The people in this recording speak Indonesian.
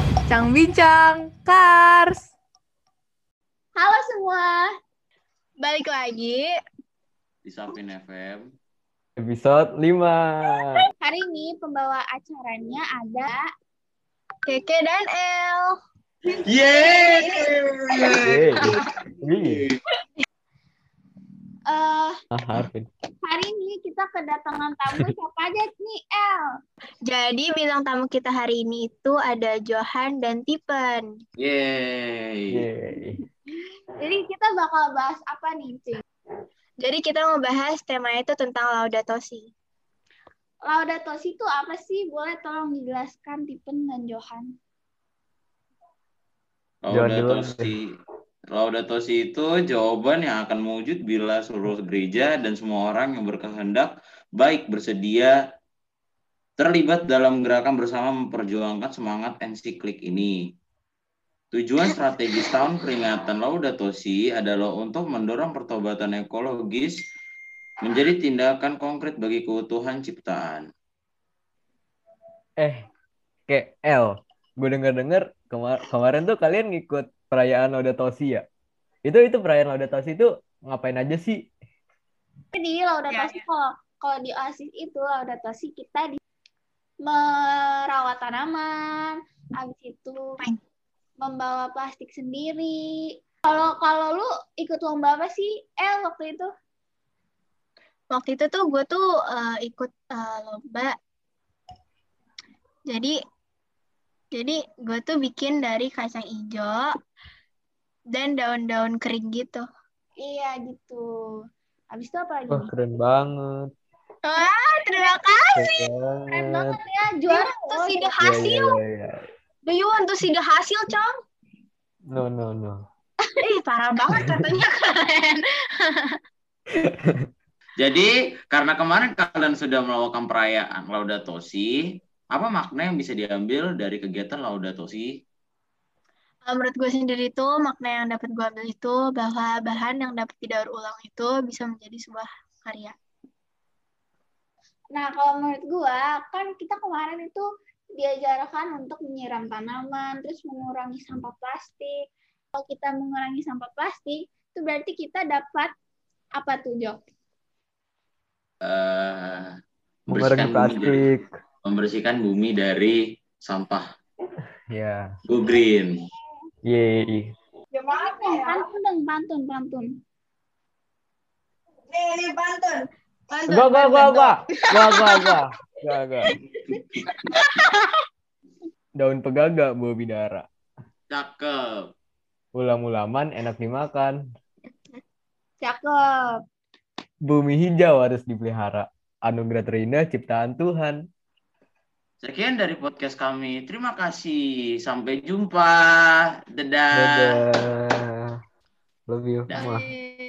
Cang Bincang Kars. Halo semua, balik lagi. di Sapin FM. Episode 5. Hari ini pembawa acaranya ada Keke dan El. Yeay! Yeay. Wih, Eh, Harvin. hari ini kita kedatangan tamu siapa aja nih El? Jadi bintang tamu kita hari ini itu ada Johan dan Tipen. Yeay! Yeay. Jadi kita bakal bahas apa nih, Cing? Jadi kita mau bahas temanya itu tentang Laudato Si. Laudato Si itu apa sih? Boleh tolong dijelaskan Tipen dan Johan. Jangan dulu. Laudato Si. Laudato Si itu jawaban yang akan mewujud bila seluruh gereja dan semua orang yang berkehendak baik bersedia terlibat dalam gerakan bersama memperjuangkan semangat ensiklik ini. Tujuan strategis tahun peringatan Laudato Si adalah untuk mendorong pertobatan ekologis menjadi tindakan konkret bagi keutuhan ciptaan. Eh, KL. Gue denger-denger kemar kemarin tuh kalian ngikut perayaan Laudatosi ya? Itu itu perayaan Laudatosi itu ngapain aja sih? Jadi Laudato Ya, Si kalau kalau di Oasis itu Laudato Si kita di merawat tanaman, habis itu membawa plastik sendiri. Kalau kalau lu ikut lomba apa sih? El waktu itu Waktu itu tuh gue tuh eh, ikut eh, lomba. Jadi jadi gue tuh bikin dari kacang hijau dan daun-daun kering gitu. Iya gitu. Habis itu apa lagi? Wah, keren banget. Wah, terima kasih. Keren Keren banget. banget ya juara Oh, Tuh oh, si the Iya, hasil. iya, iya, iya. Do you want to see the hasil, Cong? No, no, no. Ih, parah banget katanya keren. Jadi karena kemarin kalian sudah melakukan perayaan Laudato Si, apa makna yang bisa diambil dari kegiatan Laudato Si? Kalau menurut gue sendiri itu makna yang dapat gue ambil itu bahwa bahan yang dapat didaur ulang itu bisa menjadi sebuah karya. Nah kalau menurut gua kan kita kemarin itu diajarkan untuk menyiram tanaman, terus mengurangi sampah plastik. Kalau kita mengurangi sampah plastik, itu berarti kita dapat apa tuh Jo? Eh, Mengurangi plastik. dari, membersihkan bumi dari sampah. Ya. Go green. Yeay. Pantun dong, pantun, pantun. Gua, gua, gua, gua. Gua, gua, gua. Gua, gua. Daun pegaga bau bidara. Cakep. Ulam-ulaman enak dimakan. Cakep. Bumi hijau harus dipelihara. Anugerah terindah ciptaan Tuhan. Sekian dari podcast kami. Terima kasih. Sampai jumpa. Dadah. Dadah. Love you. Dah. Mwah.